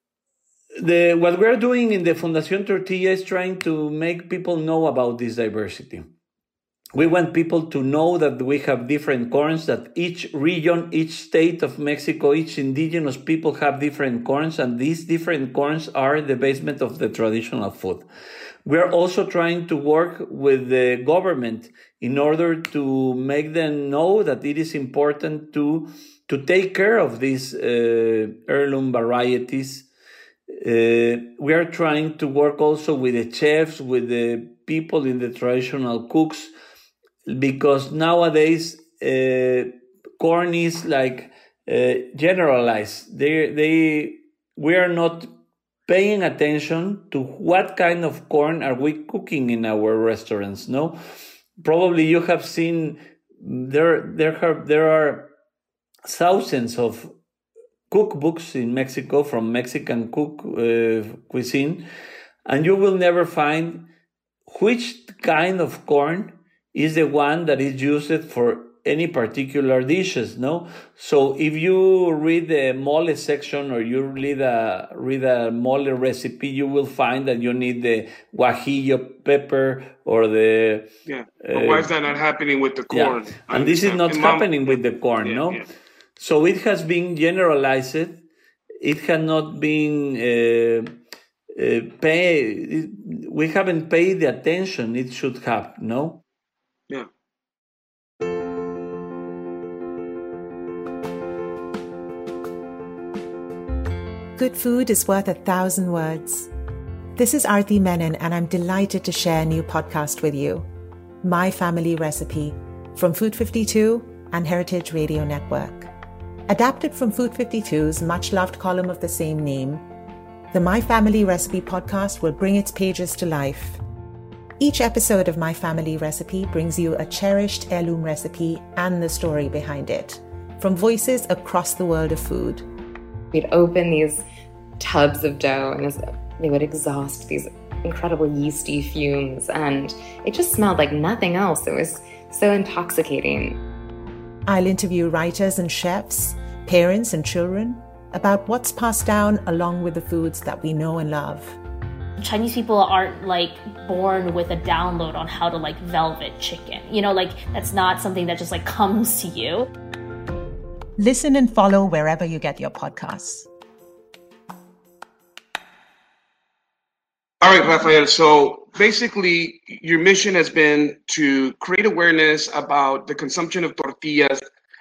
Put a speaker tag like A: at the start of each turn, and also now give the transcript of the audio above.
A: the what we're doing in the Fundación Tortilla is trying to make people know about this diversity. We want people to know that we have different corns, that each region, each state of Mexico, each indigenous people have different corns, and these different corns are the basement of the traditional food. We're also trying to work with the government in order to make them know that it is important to to take care of these uh, heirloom varieties. Uh, we are trying to work also with the chefs, with the people in the traditional cooks, because nowadays uh, corn is like generalized. They, they, we are not paying attention to what kind of corn are we cooking in our restaurants. No, probably you have seen there there have there are thousands of cookbooks in Mexico from Mexican cook uh, cuisine. and you will never find which kind of corn is the one that is used for any particular dishes, no? So if you read the mole section or you read a read a mole recipe, you will find that you need the guajillo pepper or the
B: yeah. But uh, why is that not happening with the corn?
A: Yeah. And this is not happening with the corn, yeah, no? Yeah. So it has been generalized. It has not been uh, uh, pay. We haven't paid the attention it should have, no?
B: Yeah.
C: Good food is worth a thousand words. This is Arti Menon, and I'm delighted to share a new podcast with you My Family Recipe from Food 52 and Heritage Radio Network. Adapted from Food 52's much loved column of the same name, the My Family Recipe podcast will bring its pages to life. Each episode of My Family Recipe brings you a cherished heirloom recipe and the story behind it, from voices across the world of food.
D: We'd open these tubs of dough and they would exhaust these incredible yeasty fumes and it just smelled like nothing else. It was so intoxicating.
C: I'll interview writers and chefs, parents and children about what's passed down along with the foods that we know and love.
E: Chinese people aren't like born with a download on how to like velvet chicken. You know, like that's not something that just like comes to you.
C: Listen and follow wherever you get your podcasts.
B: All right, Rafael. So basically, your mission has been to create awareness about the consumption of tortillas